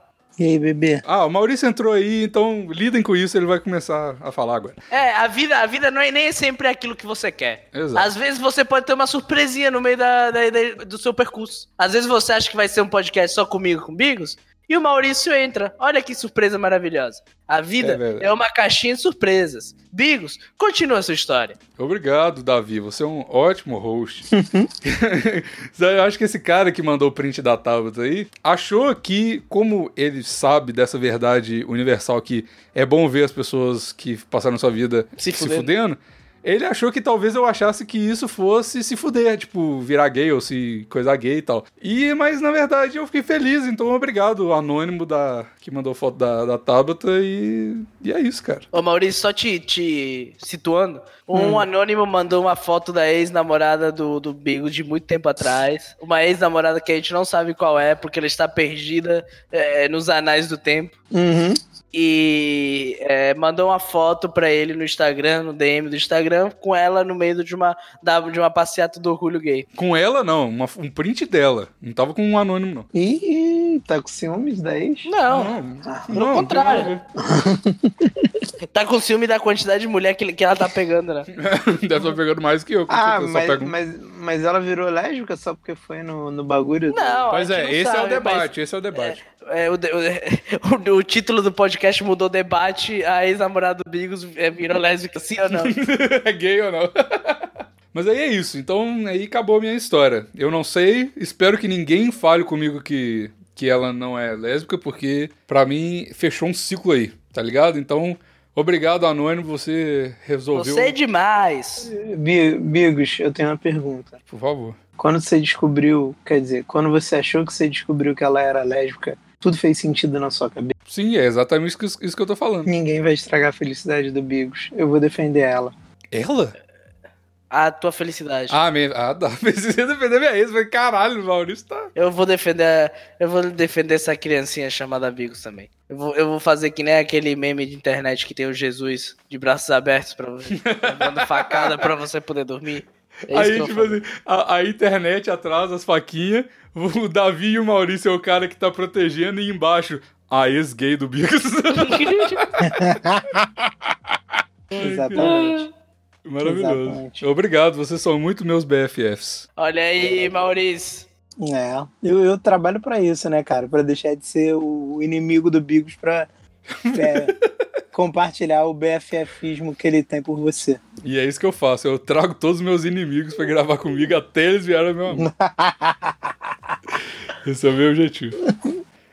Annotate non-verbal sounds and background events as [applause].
E aí, bebê? Ah, o Maurício entrou aí, então lidem com isso, ele vai começar a falar agora. É, a vida, a vida não é nem sempre aquilo que você quer. Exato. Às vezes você pode ter uma surpresinha no meio da, da- da- do seu percurso. Às vezes você acha que vai ser um podcast só comigo, com Bigos, e o Maurício entra. Olha que surpresa maravilhosa. A É vida verdade. é, uma caixinha de surpresas. Bigos, continua a sua história. Obrigado, Davi. Você é um ótimo host. [laughs] Eu acho que esse cara que mandou o print da Tabata aí achou que, como ele sabe dessa verdade universal que é bom ver as pessoas que passaram sua vida Se fudendo. fudendo, ele achou que talvez eu achasse que isso fosse se fuder, tipo, virar gay ou se coisar gay e tal. E, mas na verdade eu fiquei feliz, então obrigado, anônimo da que mandou foto da, da Tabata e, e é isso, cara. Ô Maurício, só te, te situando, um Hum. anônimo mandou uma foto da ex-namorada do, do Bigos de muito tempo atrás. Uma ex-namorada que a gente não sabe qual é, porque ela está perdida é, nos anais do tempo. Uhum. E é, mandou uma foto pra ele no Instagram, no DM do Instagram, com ela no meio de uma, da- de uma passeata do orgulho gay. Com ela, não. uma- um print dela. Não tava com um anônimo, não. Ih, tá com ciúmes da ex? Não, não, Ah, pelo não tem nada a ver. tá com ciúme da quantidade de mulher que, que ela tá pegando, né? [laughs] Deve estar pegando mais que eu. Com Ah, certeza, só mas, pego um. mas, mas ela virou lésbica só porque foi no, no [laughs] bagulho? Não, Pois a é, gente não esse é o sabe, mas- debate, esse é o debate. É, o, de- o- [laughs] o título do podcast mudou debate, a ex-namorada do Bigos é, virou lésbica, sim [laughs] ou não? É, gay ou não? [laughs] Mas aí é isso, então aí acabou a minha história. Eu não sei, espero que ninguém fale comigo que, que ela não é lésbica, porque pra mim fechou um ciclo aí, tá ligado? Então, obrigado, Anônimo, você resolveu. Você é demais. Bi- Bigos, eu tenho uma pergunta. Por favor. Quando você descobriu, quer dizer, quando você achou que você descobriu que ela era lésbica, tudo fez sentido na sua cabeça. Sim, é exatamente isso que, isso que eu tô falando. Ninguém vai estragar a felicidade do Bigos. Eu vou defender ela. Ela? A tua felicidade. Ah, me... ah, [laughs] dá. Precisa defender minha ex. Falei, caralho, o Maurício tá. Eu vou defender. Eu vou defender essa criancinha chamada Bigos também. Eu vou, eu vou fazer que nem aquele meme de internet que tem o Jesus de braços abertos pra você, [laughs] dando facada pra você poder dormir. É isso que Aí, eu tipo falo. assim, a, a internet atrás, as faquinhas, [laughs] o Davi e o Maurício é o cara que tá protegendo, e embaixo, a ex-gay do Bigos. assim, Exatamente. [laughs] Maravilhoso. Exatamente. Obrigado, vocês são muito meus BFFs. [laughs] Olha aí, Maurício. É. Eu, eu trabalho pra isso, né, cara? Pra deixar de ser o inimigo do Bigos pra é, [laughs] compartilhar o BFFismo que ele tem por você. E é isso que eu faço, eu trago todos os meus inimigos pra [laughs] gravar comigo até eles vieram meu amor. Esse é o meu objetivo.